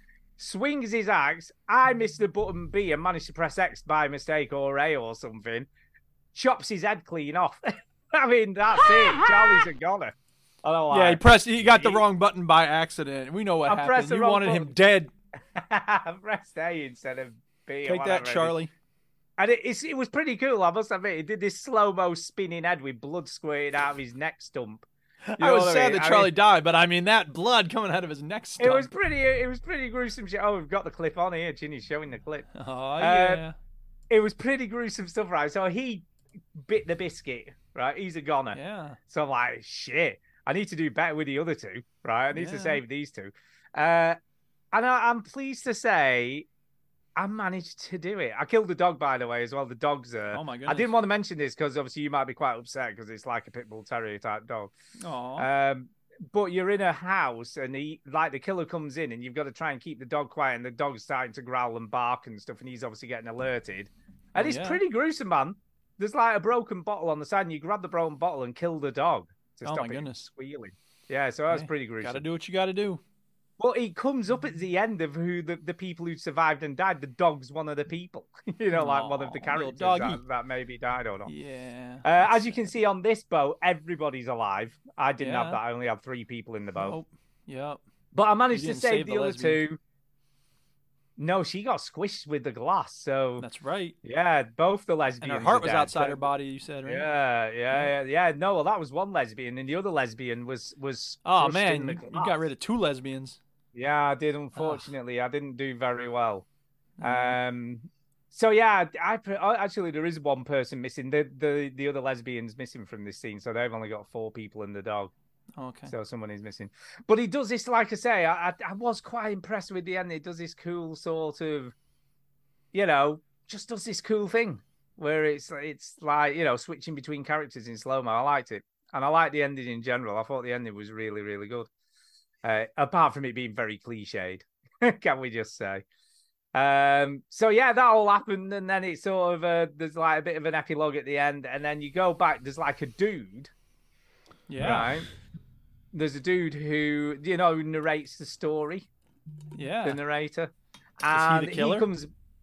Swings his axe. I Hmm. missed the button B and managed to press X by mistake or A or something. Chops his head clean off. I mean, that's it. Charlie's a goner. I don't Yeah, he like. pressed. He got the He- wrong button by accident. We know what I pressed happened. the You wrong wanted him button. dead. I pressed A instead of B. or Take whatever that, it is. Charlie. And it, it's, it was pretty cool, I must admit. He did this slow mo spinning head with blood squirting out of his neck stump. You I know was what sad mean? that I mean- Charlie died, but I mean that blood coming out of his neck. It was stump. pretty. It was pretty gruesome shit. Oh, we've got the clip on here. Ginny's showing the clip. Oh yeah. It was pretty gruesome stuff, right? So he bit the biscuit, right? He's a goner. yeah. So I'm like, shit, I need to do better with the other two, right? I need to Yeah. save these two. Uh, and I, I'm pleased to say I managed to do it. I killed the dog, by the way, as well. The dog's. Uh, Oh my I goodness. didn't want to mention this because obviously you might be quite upset because it's like a pit bull terrier type dog. Aw. Um, but you're in a house and he like the killer comes in and you've got to try and keep the dog quiet and the dog's starting to growl and bark and stuff and he's obviously getting alerted. And Oh, it's yeah. pretty gruesome, man. There's like a broken bottle on the side and you grab the broken bottle and kill the dog to Oh, stop my it from goodness. squealing. Yeah, so that's Yeah, pretty gruesome. Gotta do what you gotta do. But it comes up at the end of who the, the people who survived and died. The dog's one of the people, you know, like one of the Aw, little characters doggy. that, that maybe died or not. Yeah. Oh. Uh, as you can see on this boat, everybody's alive. I didn't Yeah. have that. I only had three people in the boat. Oh, yep. But I managed to didn't save, save the, the other lesbian. two. No, she got squished with the glass. So That's right. yeah, both the lesbians. And her are heart was dead, outside so- her body. You said, right? Yeah, yeah, yeah, yeah. No, well, that was one lesbian, and the other lesbian was was. Oh crushed in man, the you, you got glass. rid of two lesbians. Yeah, I did. Unfortunately, I didn't do very well. Um. So yeah, I pre- oh, actually there is one person missing. The the the other lesbians missing from this scene, so they've only got four people and the dog. Mm, Okay. So someone is missing. But he does this, like I say, I, I, I was quite impressed with the end. He does this cool sort of, you know, just does this cool thing where it's it's like you know switching between characters in slow mo. I liked it, and I liked the ending in general. I thought the ending was really really good. Uh, apart from it being very cliched, can we just say? Um, so yeah, that all happened, and then it's sort of uh, there's like a bit of an epilogue at the end, and then you go back. There's like a dude yeah. right? There's a dude who you know narrates the story, Yeah. the narrator, and killer? comes.